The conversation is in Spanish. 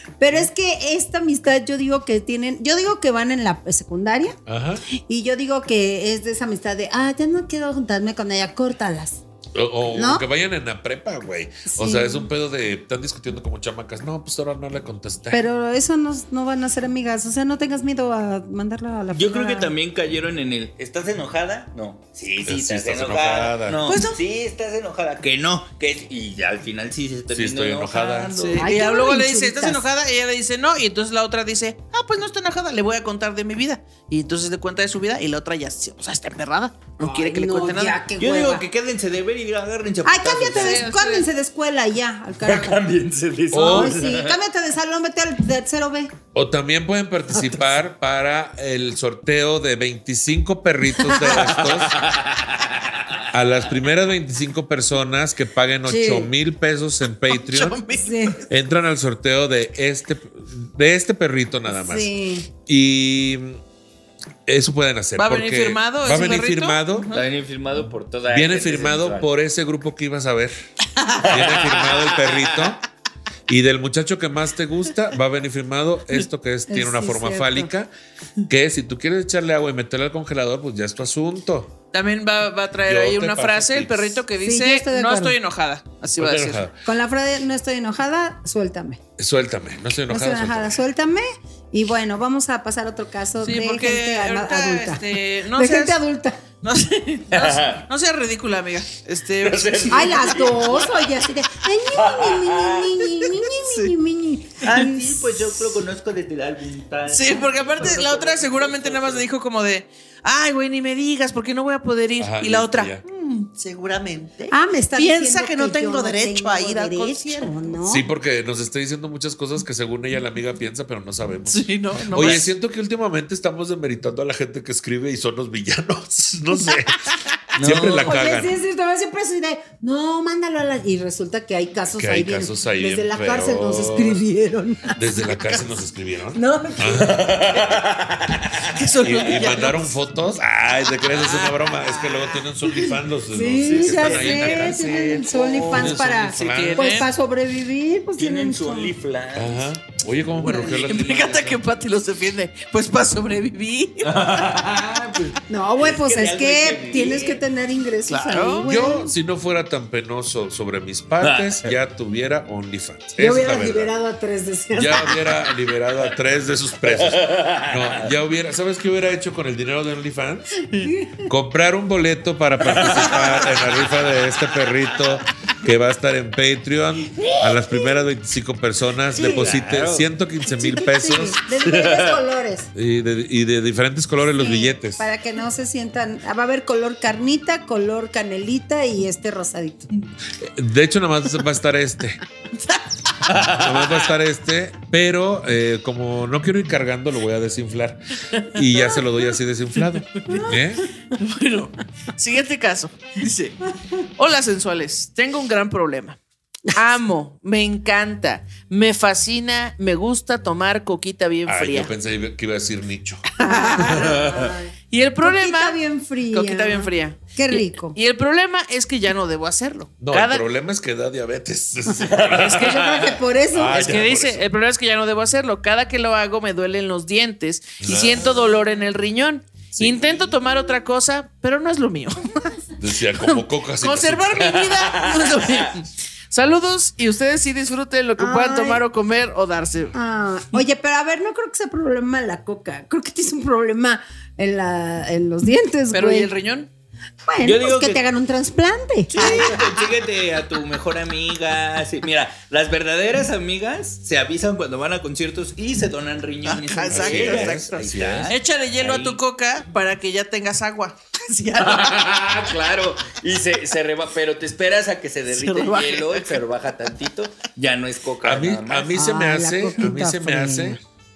Pero es que esta amistad yo digo que tienen, yo digo que van en la secundaria Ajá. y yo digo que es de esa amistad de, ah, ya no quiero juntarme con ella, córtalas. o, o ¿No? que vayan en la prepa güey o Sí. sea es un pedo de están discutiendo como chamacas no pues ahora no le contesté Pero eso no, no van a ser amigas, o sea, no tengas miedo a mandarla a la Yo creo que fregada. también cayeron en el. ¿Estás enojada? No. Sí, Sí, sí, estás, estás enojada. enojada. No. Pues no. Sí, estás enojada. Que no. Que es- y ya al final sí se terminó estoy enojada. enojando. Sí, Ay, y qué luego le dice, malinchuritas. ¿estás enojada? Y ella le dice, no. Y entonces la otra dice, ah, pues no estoy enojada, le voy a contar de mi vida. Y entonces le cuenta de su vida y la otra ya, se- o sea, está emperrada. No Ay, quiere que le no, cuente nada. ya, qué Yo hueva. digo que quédense de ver y agárrense a Ay, putazos. cámbiate de, Sí, sí. cámbiense de escuela y ya, al carajo. Cámbiense de Oh. Ay, sí, cámbiate de salón, vete al tercero B. o también pueden participar para el sorteo de 25 perritos de estos a las primeras 25 personas que paguen Sí. 8 mil pesos en Patreon Sí. entran al sorteo de este de este perrito nada más Sí. Y eso pueden hacer. ¿Va a venir porque firmado Va a ese venir perrito? firmado. Viene firmado por toda. Viene gente firmado sensual. por ese grupo que ibas a ver. Viene firmado el perrito. Y del muchacho que más te gusta va a venir firmado esto que es, tiene una Sí, forma cierto. fálica, que si tú quieres echarle agua y meterle al congelador, pues ya es tu asunto. También va, va a traer Yo ahí te una paso frase, el tips. perrito que Sí, dice, yo estoy de no acuerdo. estoy enojada. Así No va a estoy decir. enojada. Con la frase no estoy enojada, suéltame. Suéltame, no estoy No enojada. estoy enojada, suéltame. suéltame. Y bueno, vamos a pasar a otro caso Sí, de porque gente ama- ahorita, adulta. este, no de seas- gente adulta. No, sé- no, sé- no sea ridícula, amiga. Este, Ay, las dos, oye, así de. Ay, ni, ni, ni, ni, ni, ni, ni, ni, ni, ni. Ah, sí, pues yo lo conozco desde el álbum tal. Sí, porque aparte la otra seguramente nada más le dijo como de, ay, güey, ni me digas porque no voy a poder ir. Ajá, y la listo, otra, ya. "Mm, seguramente. Ah, me está Piensa diciendo que no tengo yo derecho a ir al concierto. ¿no? Sí, porque nos está diciendo muchas cosas que según ella la amiga piensa, pero no sabemos. Sí, no, no. Oye, más. siento que últimamente estamos demeritando a la gente que escribe y son los villanos. No sé. No. Siempre la Oye, cagan. sí, Pues, es cierto, a veces siempre soy de, no, mándalo a la. Y resulta que hay casos, Que ahí, hay bien- casos ahí Desde bien la cárcel nos feos. escribieron. Desde la cárcel nos escribieron. No, Que son Y, los y villanos. mandaron fotos. Ay, te crees, es una broma. Es que luego tienen su OnlyFans los, los que sí, ya están ahí en la sé, cárcel. tienen su OnlyFans Tienen su para, OnlyFans. pues, para sobrevivir, pues tienen Tienen su OnlyFans. Ajá. Oye, ¿cómo me rugió la Me encanta que Patty los defiende. Pues para sobrevivir. No, güey, Ah, pues que de es algo hay que que vivir. tienes que tener ingresos Claro. ahí, güey. Yo, si no fuera tan penoso sobre mis partes, ya tuviera OnlyFans. Esa Yo es la hubiera verdad. liberado a tres de esas. Ya hubiera liberado a tres de sus presos. No, ya hubiera. ¿Sabes qué hubiera hecho con el dinero de OnlyFans? Comprar un boleto para participar en la rifa de este perrito que va a estar en Patreon. A las primeras 25 personas deposite Claro. 115 mil pesos Sí, de diferentes colores. y de, y de diferentes colores los Sí, billetes. Para que no se sientan. ah, Va a haber color carnita, color canelita y este rosadito. De hecho, nada más va a estar este. Nada más va a estar este, pero eh, como no quiero ir cargando, lo voy a desinflar. Y ya se lo doy así desinflado. ¿Eh? Bueno, siguiente caso. Dice, hola sensuales, tengo un gran problema. Amo, me encanta, me fascina, me gusta tomar coquita bien Ay, fría. yo pensé que iba a decir nicho. Y el problema. Coquita bien fría. Coquita bien fría. Qué Y- rico. Y, el problema es que ya no debo hacerlo. No, Cada- el problema es que da diabetes. es que yo creo que Por eso. Ah, es ya, que por dice, eso. el problema es que ya no debo hacerlo. Cada que lo hago me duelen los dientes y siento dolor en el riñón. Intento tomar otra cosa, pero no es lo mío. Decía, como cocas. y Conservar mi vida no es lo mío. Saludos y ustedes sí disfruten lo que puedan Ay. tomar o comer o darse. Ah, oye, pero a ver, no creo que sea problema la coca. Creo que tienes un problema en, la, en los dientes, Pero pues güey. ¿y el riñón? Bueno, Yo pues digo que, que- te hagan un trasplante. Sí, consíguete a tu mejor amiga. sí. Mira, las verdaderas amigas se avisan cuando van a conciertos y se donan riñones. Ajá, exacto, Ahí está, exacto. ahí está. Échale hielo a Ahí. tu coca para que ya tengas agua. Sí, ya. Ah, claro. Y se, se reba- pero te esperas a que se derrite el rebaje. hielo y se rebaja tantito. Ya no es coca. A mí, nada más. a mí se me Ah, la hace, a mí coquita se me fría. hace